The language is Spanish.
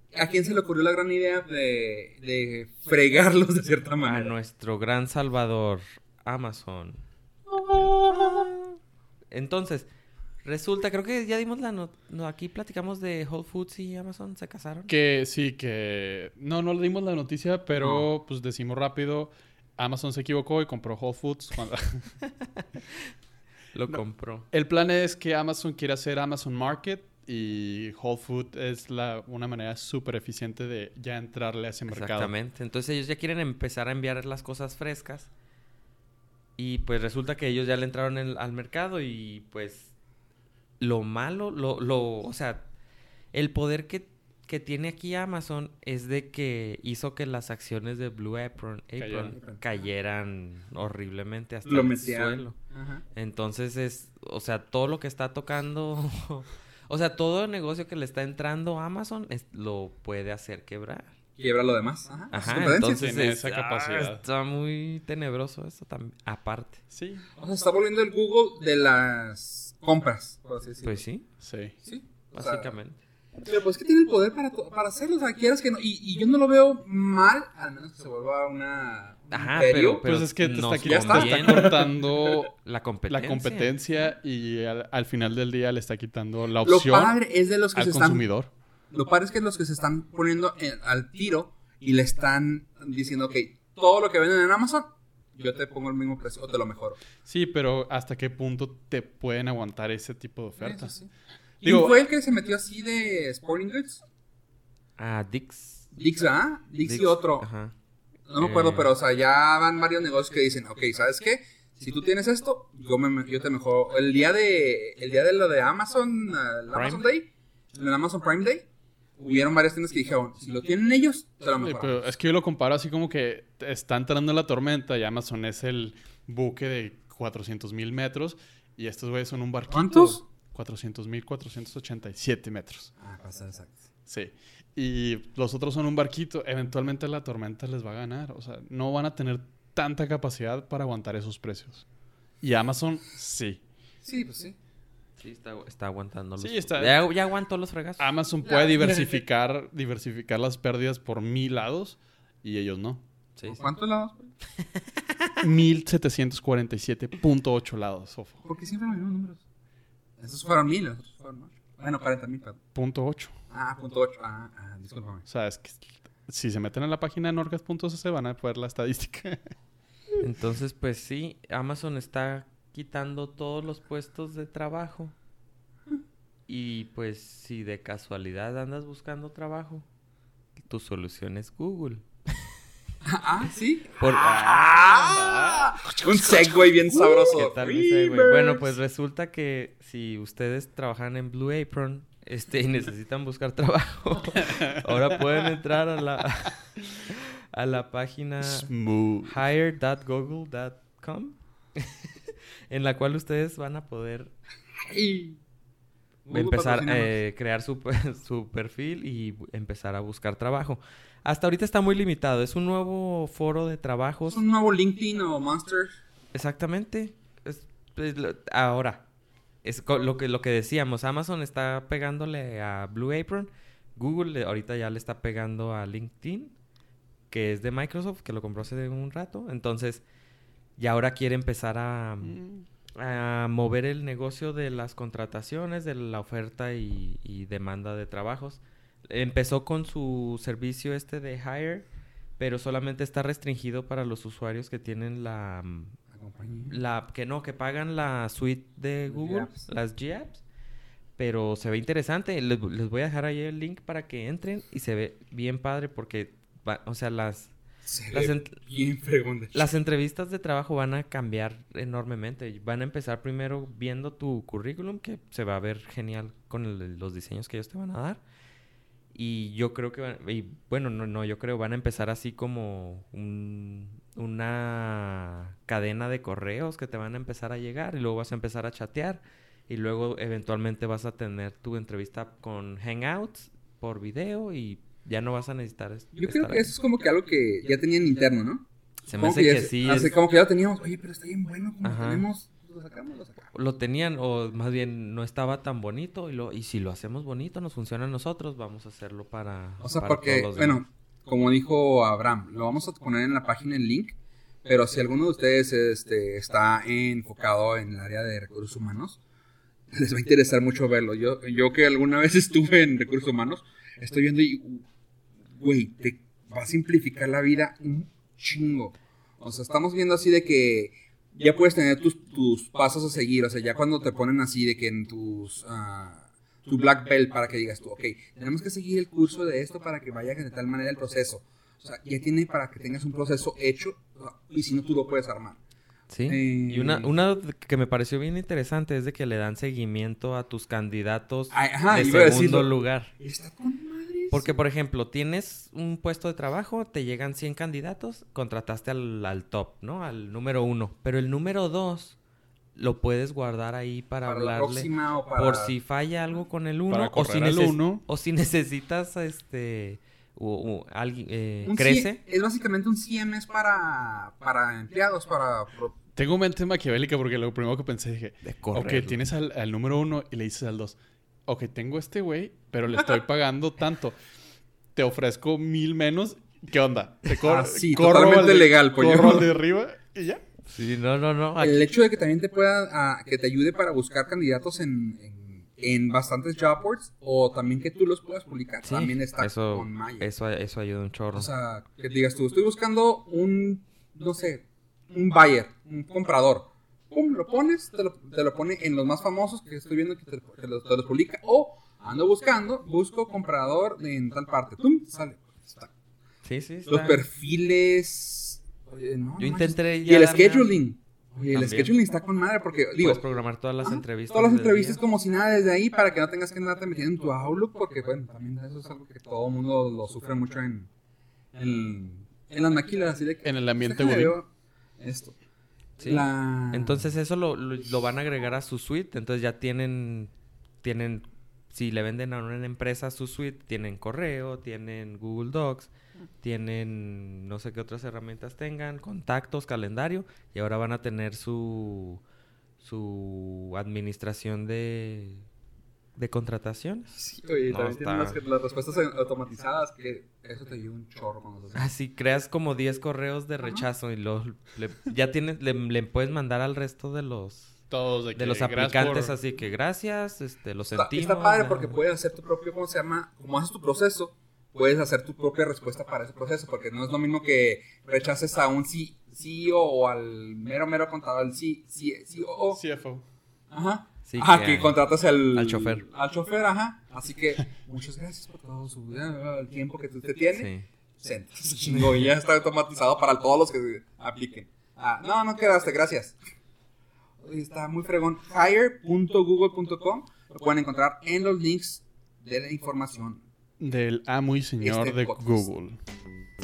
¿a quién se le ocurrió la gran idea de, de fregarlos de cierta A manera? nuestro gran salvador, Amazon. Entonces, resulta, creo que ya dimos la nota... aquí platicamos de Whole Foods y Amazon, ¿se casaron? Que sí, que... No, no le dimos la noticia, pero pues decimos rápido. Amazon se equivocó y compró Whole Foods. cuando- Lo compró. El plan es que Amazon quiere hacer Amazon Market y Whole Food es la, una manera súper eficiente de ya entrarle a ese mercado. Exactamente. Entonces ellos ya quieren empezar a enviar las cosas frescas. Y pues resulta que ellos ya le entraron en- al mercado y pues lo malo, lo, lo, o sea, el poder que, que tiene aquí Amazon es de que hizo que las acciones de Blue Apron, Apron Cayeran. cayeran horriblemente hasta Lo el metían. suelo. Ajá. Entonces es, o sea, todo lo que está tocando, o sea, todo el negocio que le está entrando a Amazon es- lo puede hacer quebrar. Quiebra lo demás. Ajá. Sus Ajá, competencias. entonces Tiene es- esa ah, capacidad. está muy tenebroso eso también, aparte. Sí, O sea, está volviendo el Google de las compras, por así decirlo. Pues sí, sí. Sí, o sea, básicamente. Pero pues que tiene el poder para, to- para hacerlo, o sea, quieras que no. Y, y yo no lo veo mal, al menos que se vuelva una... un Ajá, imperio. pero, pero pues es que te está, nos qui- te está conviene cortando la competencia. la competencia y al, al final del día le está quitando la Lo opción padre es de los que al se están consumidor. Lo padre es que los que se están poniendo en- al tiro y le están diciendo, ok, todo lo que venden en Amazon, yo te pongo el mismo precio o te lo mejoro. Sí, pero ¿hasta qué punto te pueden aguantar ese tipo de ofertas? Eso sí. Digo- ¿Quién fue el que se metió así de Sporting Goods? Ah, Dix. Dix, ¿ah? Dix, y otro. Ajá. No me Eh. acuerdo, pero o sea, ya van varios negocios que dicen, ok, ¿sabes qué? Si tú tienes esto, yo, me, yo te mejoro. El día de, el día de lo de Amazon, ah, el Prime. Amazon Day, el Amazon Prime Day, hubieron varias tiendas que dijeron, si lo tienen ellos, te lo Sí, mejoramos. pero es que yo lo comparo así como que te está entrando la tormenta y Amazon es el buque de 400 mil metros y estos güeyes son un barquito. ¿Cuántos? 400 mil 487 metros. Ah, pasa exacto. Sí. Y los otros son un barquito. Eventualmente la tormenta les va a ganar. O sea, no van a tener tanta capacidad para aguantar esos precios. Y Amazon, sí. Sí, pues sí. Sí, está, está aguantando los... Sí, está- Ya, ya aguantó los fregazos. Amazon puede diversificar, diversificar las pérdidas por mil lados y ellos no. Sí, sí. ¿Cuántos lados? 1747.8 lados, ojo. ¿Por qué siempre los mismos números? Esos fueron mil, los otros fueron ocho. Bueno, 40 mil, perdón. Punto ocho. Ah, punto ocho. Ah, ah, discúlpame. O sea, es que si se meten a la página norcas.cc van a ver la estadística. Entonces, pues sí, Amazon está quitando todos los puestos de trabajo. Y pues si de casualidad andas buscando trabajo, tu solución es Google. Ah, sí. Por- ¡Ah! Un segway bien sabroso. ¿Qué tal mi segue? Freebirds. Bueno, pues resulta que si ustedes trabajan en Blue Apron este, y necesitan buscar trabajo, ahora pueden entrar a la, a la página Smooth. hire.google.com en la cual ustedes van a poder Ay. Google empezar eh, a patrocínanos. crear su, per- su perfil y bu- empezar a buscar trabajo. Hasta ahorita está muy limitado. Es un nuevo foro de trabajos. ¿Es un nuevo LinkedIn o Monster? Exactamente. Es- pues, lo- ahora, es co- lo que, lo que decíamos, Amazon está pegándole a Blue Apron, Google le- ahorita ya le está pegando a LinkedIn, que es de Microsoft, que lo compró hace un rato. Entonces, y ahora quiere empezar a, Mm. a mover el negocio de las contrataciones, de la oferta y, y demanda de trabajos. Empezó con su servicio este de Hire, pero solamente está restringido para los usuarios que tienen la, mm, la que no, que pagan la suite de Las Google, GApps. las GApps. Pero se ve interesante. Les, les voy a dejar ahí el link para que entren y se ve bien padre porque, va- o sea, las Se Las ve ent- bien fregón de- las entrevistas de trabajo van a cambiar enormemente. Van a empezar primero viendo tu currículum, que se va a ver genial con el- los diseños que ellos te van a dar. Y yo creo que, van- y bueno, no, no, yo creo, van a empezar así como un- una cadena de correos que te van a empezar a llegar y luego vas a empezar a chatear y luego eventualmente vas a tener tu entrevista con Hangouts por video y ya no vas a necesitar es- Yo creo estar que ahí. eso es como que algo que ya tenían interno, ¿no? Se me Como hace ya que, se- sí hace es- como que ya lo teníamos. Oye, pero está bien bueno. Como lo Ajá. tenemos, lo sacamos, lo sacamos. lo tenían o más bien no estaba tan bonito y, lo, y si lo hacemos bonito nos funciona a nosotros vamos a hacerlo para O sea, para porque, todos los bueno, demás. como dijo Abraham, lo vamos a poner en la página el link, pero si alguno de ustedes este, está enfocado en el área de recursos humanos, les va a interesar mucho verlo. Yo, yo que alguna vez estuve en recursos humanos, estoy viendo y, güey, te va a simplificar la vida un chingo. O sea, estamos viendo así de que ya puedes tener tus, tus pasos a seguir. O sea, ya cuando te ponen así de que en tus... ah, tu black belt para que digas tú, ok, tenemos que seguir el curso de esto para que vaya de tal manera el proceso. O sea, ya tiene para que tengas un proceso hecho o sea, y si no tú lo puedes armar. sí y eh, una una que me pareció bien interesante es de que le dan seguimiento a tus candidatos Ay, ah, ajá, de iba a segundo decirlo. lugar Está con madres. porque por ejemplo tienes un puesto de trabajo te llegan 100 candidatos contrataste al, al top no al número uno pero el número dos lo puedes guardar ahí para, para la hablarle próxima o para... Por si falla algo con el Para 1 o, si correr al neces- uno. o si necesitas este o, o alguien eh, un crece. C- es básicamente un CMS para, para empleados, para... pro- Tengo mente maquiavélica porque lo primero que pensé dije, De ok, tienes al, al número uno y le dices al dos, ok, tengo este güey, pero le estoy pagando tanto. Te ofrezco mil menos, ¿qué onda? Te cor- Ah, sí, corro al totalmente de- legal, pues, pollo. Corro al de arriba y ya. Sí, no, no, no. aquí- El hecho de que también te pueda, ah, que te ayude para buscar candidatos en, en, en bastantes job boards o también que tú los puedas publicar, sí, también está eso, con Maya. eso, eso ayuda un chorro. O sea, que digas tú, estoy buscando un, no sé, un buyer, un comprador. Pum, lo pones, te lo, te lo pone en los más famosos que estoy viendo que te, que lo- te los publica. O ando buscando, busco comprador en tal parte. Tum, sale. Está. sí, sí. está- Los perfiles. Oye, no, Yo no intenté. manches. Y ya el darme a- scheduling. Oye, el También. scheduling está con madre porque, digo, Puedes programar todas las Ajá, entrevistas. Todas las del entrevistas día. como si nada desde ahí para que no tengas que andarte metiendo en tu Outlook, porque bueno, también eso es algo que todo el mundo lo sufre mucho en, en, en las maquilas, así de que... En el ambiente déjame godín. ver Esto. Sí. La- Entonces eso lo, lo- lo van a agregar a su suite. Entonces ya tienen, tienen, si le venden a una empresa su suite, tienen correo, tienen Google Docs, tienen no sé qué otras herramientas tengan, contactos, calendario, y ahora van a tener su su administración de, de contrataciones. Sí, oye, y No, también está- tienen las, que- las respuestas automatizadas, que eso te ayuda un chorro cuando se hace. Así creas como 10 correos de rechazo y los ya tienes, le, le puedes mandar al resto de los Todos de, de los aplicantes así que gracias, este, lo Está, sentimos. está padre ah, porque puedes hacer tu propio, ¿cómo se llama? Como haces tu proceso, puedes hacer tu propia respuesta para ese proceso, porque no es lo mismo que rechaces a un C- CEO o al mero, mero contador, al C- C- COO. CFO. Ajá. Sí, ajá, que que, al- contratas al, al chofer. Al chofer, ajá. Así que muchas gracias por todo su el tiempo que tú te tienes. Sí. Senta, se chingó, y ya está automatizado para todos los que apliquen. Ah, no, no quedaste, gracias. Uy, Está muy fregón. Hire.google.com lo pueden encontrar en los links de la información. Del amo y señor Este de podcast. Google.